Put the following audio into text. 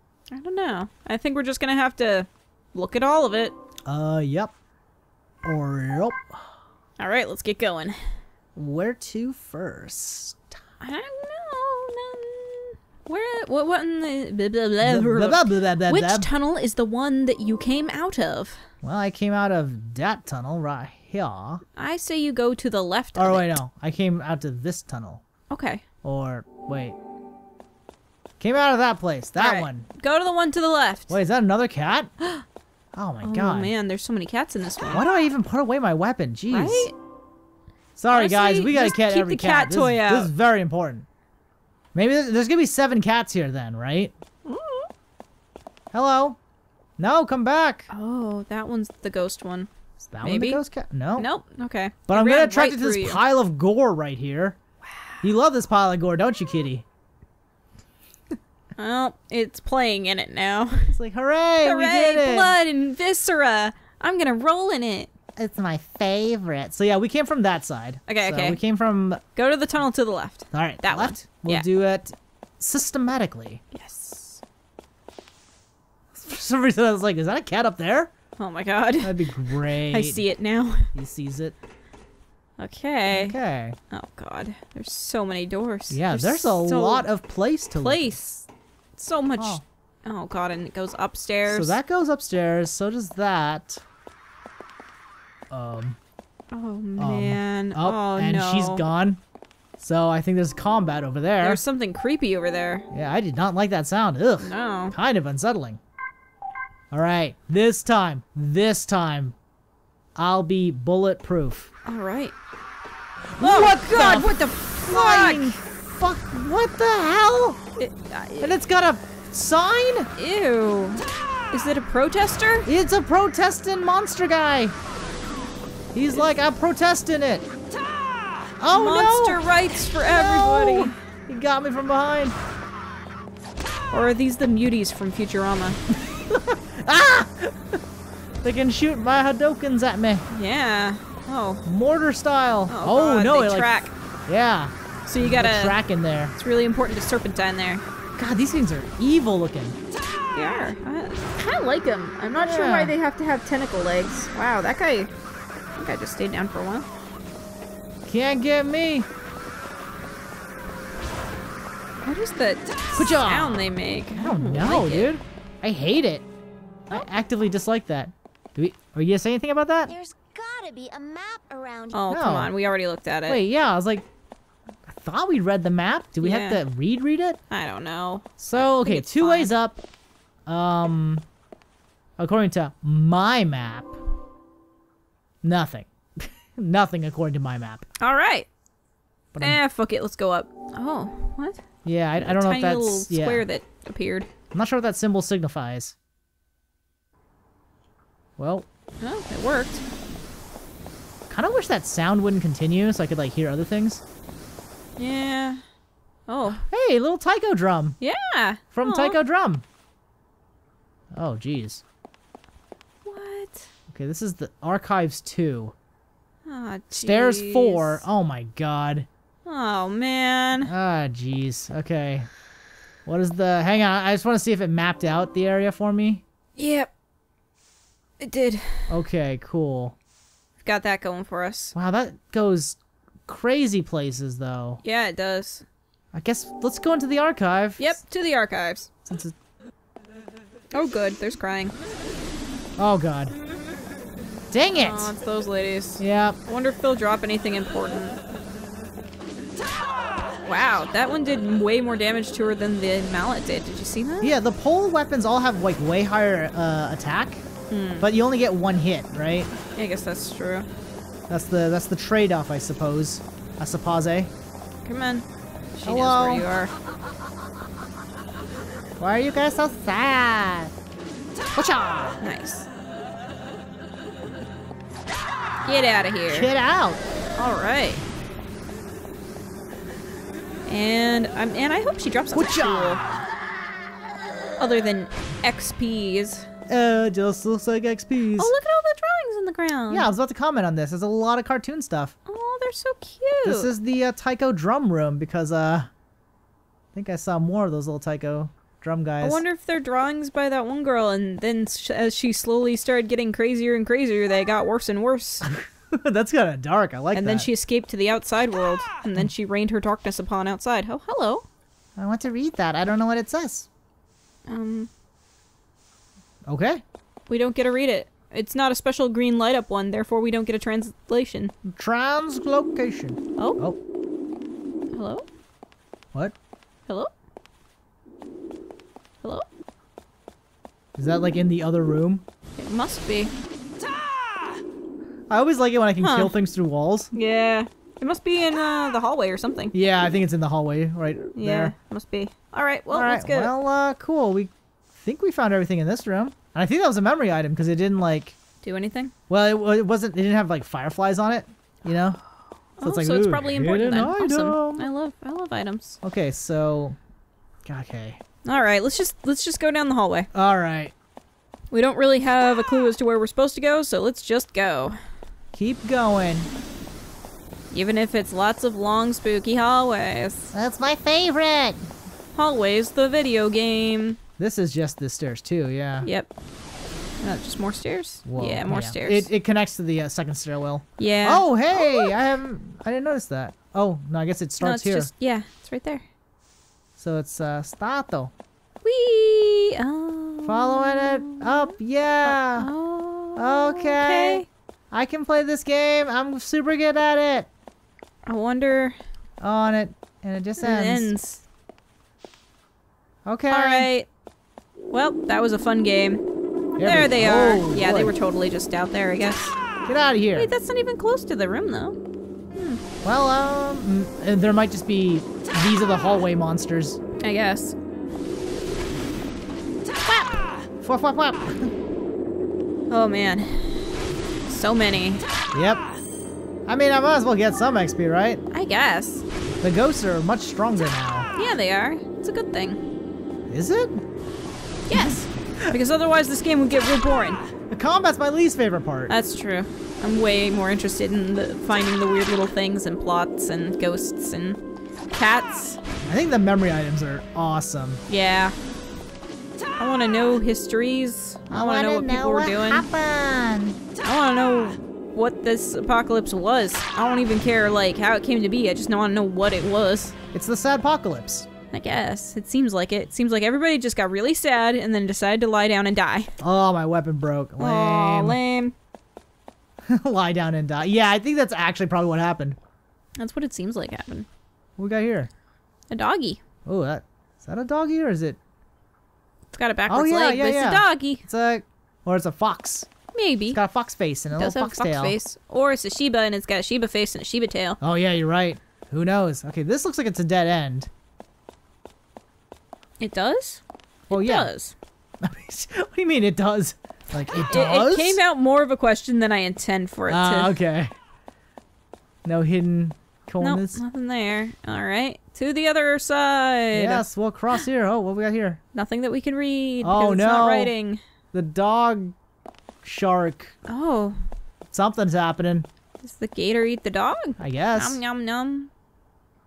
I don't know. I think we're just gonna have to look at all of it. Uh, yep. Or yep. All right, let's get going. Where to first? I don't know. none- Where? What? What in the? blah, blah, Blah, blah, Which tunnel is the one that you came out of? Well, I came out of that tunnel right here. I say you go to the left. Of wait, it. no. I came out of this tunnel. Okay. Or wait. Came out of that place. That right. one. Go to the one to the left. Wait, is that another cat? Oh my oh god. man, there's so many cats in this one. Why do I even put away my weapon? Jeez. Right? Sorry, guys. We gotta keep every the cat This is- toy This out. is very important. Maybe there's, there's gonna be seven cats here then, right? Hello. No, come back. Oh, that one's the ghost one. Is that one the ghost cat? No. Nope. Okay. But It I'm gonna attract right to this you. pile of gore right here. Wow. You love this pile of gore, don't you, kitty? Well, it's playing in it now. It's like, hooray, we did Hooray! it. Blood and viscera. I'm gonna roll in it. It's my favorite. So yeah, we came from that side. Okay, So okay. We came from Go to the tunnel to the left. all right. That one. left. We'll Yeah. do it systematically. Yes. For some reason, I was like, "Is that a cat up there?" Oh my god. That'd be great. I see it now. He sees it. Okay. Okay. Oh god. There's so many doors. Yeah, there's, a so lot of place to look. place. So much. Oh. Oh. god, and it goes upstairs. So that goes upstairs. So does that. Um. Oh man. Up oh and no. she's gone. So I think there's combat over there. There's something creepy over there. Yeah, I did not like that sound. Ugh. No. Kind of unsettling. All right, this time, this time, I'll be bulletproof. All right. Oh what God, the what the flying fuck? fuck! What the hell? It- uh, And it's got a sign. ew. Is it a protester? It's a protesting monster guy. He's like, I'm protesting it. Oh Monster no! rights for everybody. No! He got me from behind. Or are these the muties from Futurama? ah! They can shoot my Hadokens at me. Yeah. Oh. Mortar style. Oh, Oh, God, no, they it like track. yeah. so you gotta. track in there. It's really important to serpentine there. God, these things are evil looking. They are. I kind of like them. I'm not sure why they have to have tentacle legs. Wow, that guy. That guy just stayed down for a while. Can't get me. What is the Good job. sound they make? I don't know, like it. dude. I hate it. I actively dislike that. Do we? Are you gonna say anything about that? There's gotta be a map around here. Oh, No. come on. We already looked at it. Wait, yeah. I was like, I thought we read the map. Do we have to read read it? I don't know. So okay, two fine. ways up. Um, according to my map, nothing, nothing according to my map. All right. But I'm, Eh, fuck it. Let's go up. Oh, what? yeah, I, I don't know if that's little yeah. square that appeared. I'm not sure what that symbol signifies. Well, Oh, it worked. kind of wish that sound wouldn't continue so I could like hear other things. Yeah. Oh, Hey, little taiko drum yeah. from Aw. Taiko Drum. Oh, jeez. Okay, this is the Archives 2. Ah, Stairs 4. Oh my god. Oh man. Ah, jeez. Okay. What is the... Hang on, I just want to see if it mapped out the area for me. Yep. It did. Okay, cool. We've Got that going for us. Wow, that goes crazy places, though. Yeah, it does. I guess let's go into the archive. Yep, to the archives. Since it's... Oh, good. There's crying. Oh, God. Dang it! Oh, it's those ladies. Yeah. I wonder if they'll drop anything important. Wow, that one did way more damage to her than the mallet did. Did you see that? Yeah, the pole weapons all have, like, way higher uh, attack. Hmm. But you only get one hit, right? I guess that's true. That's the that's the trade-off, I suppose. I suppose. eh? Come on. She Hello? knows where you are. Why are you guys so sad? Whatcha? Nice. Get out of here. Get out! All right. And I'm and I hope she drops something cool. Other than XPs. Uh, just looks like XP's. Oh, look at all the drawings in the ground. Yeah, I was about to comment on this. There's a lot of cartoon stuff. Oh, they're so cute. This is the uh, Taiko drum room because uh, I think I saw more of those little Taiko drum I wonder if they're drawings by that one girl, and then sh- as she slowly started getting crazier and crazier, they got worse and worse. That's kind of dark. I like and that. And then she escaped to the outside world, and then she rained her darkness upon outside. Oh, hello. I want to read that. I don't know what it says. Um, Okay. we don't get to read it. It's not a special green light up one, therefore we don't get a translation. Translocation. Oh, Oh, hello, what? hello, hello. Is that like in the other room? It must be. I always like it when I can Huh. kill things through walls. Yeah, it must be in uh, the hallway or something. Yeah, I think it's in the hallway right Yeah, there. must be. All right, well, All right. let's go. Well, uh, cool. We think we found everything in this room, and I think that was a memory item because it didn't like. Do anything? Well, it, it wasn't. It didn't have like fireflies on it. You know. So oh, it's like, so it's probably important then. Awesome. I love, I love items. Okay, so. Okay. All right, let's just let's just go down the hallway. All right. We don't really have a clue as to where we're supposed to go, so let's just go. Keep going. Even if it's lots of long, spooky hallways. That's my favorite. Hallways, the video game. This is just the stairs too. Yeah. Yep. Uh, just more stairs? Whoa, yeah, more stairs. It, it connects to the uh, second stairwell. yeah. Oh, hey! I haven't. I didn't notice that. Oh no, I guess it no, starts it's here. just yeah, it's right there. So it's uh, stato. Whee! Oh. Following it up. Yeah. Oh. Okay. I can play this game. I'm super good at it. I wonder. On it, and it just It ends. ends. Okay. All right. Well, that was a fun game. Here there we- they are. Oh, yeah, they were totally just out there, I guess. Get out of here. Wait, that's not even close to the room, though. Well, um, uh, there might just be these are the hallway monsters. I guess. Whap, whap, whap. Oh man, so many. Yep. I mean, I might as well get some XP, right? I guess. The ghosts are much stronger now. Yeah, they are. It's a good thing. Is it? Yes. because otherwise, this game would get real boring. The combat's my least favorite part. That's true. I'm way more interested in the, finding the weird little things and plots and ghosts and cats. I think the memory items are awesome. Yeah. I want to know histories. I, want to know what people were doing. happened. I want to know what this apocalypse was. I don't even care like how it came to be. I just want to know what it was. It's the sad apocalypse. I guess it seems like it. It seems like everybody just got really sad and then decided to lie down and die. Oh, my weapon broke. Lame. Aw, lame. Lie down and die. Yeah, I think that's actually probably what happened. That's what it seems like happened. What we got here? A doggy. Oh, that is that a doggy or is it? It's got a oh, backwards oh, yeah, leg, yeah, but it's yeah. a doggy. It's a or it's a fox. Maybe. It's got a fox face and a It does little fox fox tail. face. Or it's a Shiba and it's got a Shiba face and a Shiba tail. Oh yeah, you're right. Who knows? Okay, this looks like it's a dead end. It does? Well, it yeah. does. what do you mean it does? Like it It, does? it came out more of a question than I intend for it Ah, to. okay. No hidden Nope, corners. nothing there. All right, to the other side. Yes, we'll cross here. Oh, what we got here? Nothing that we can read. Oh, it's not no. writing. The dog shark. Oh, Something's happening. does the gator eat the dog? I guess. Nom nom nom.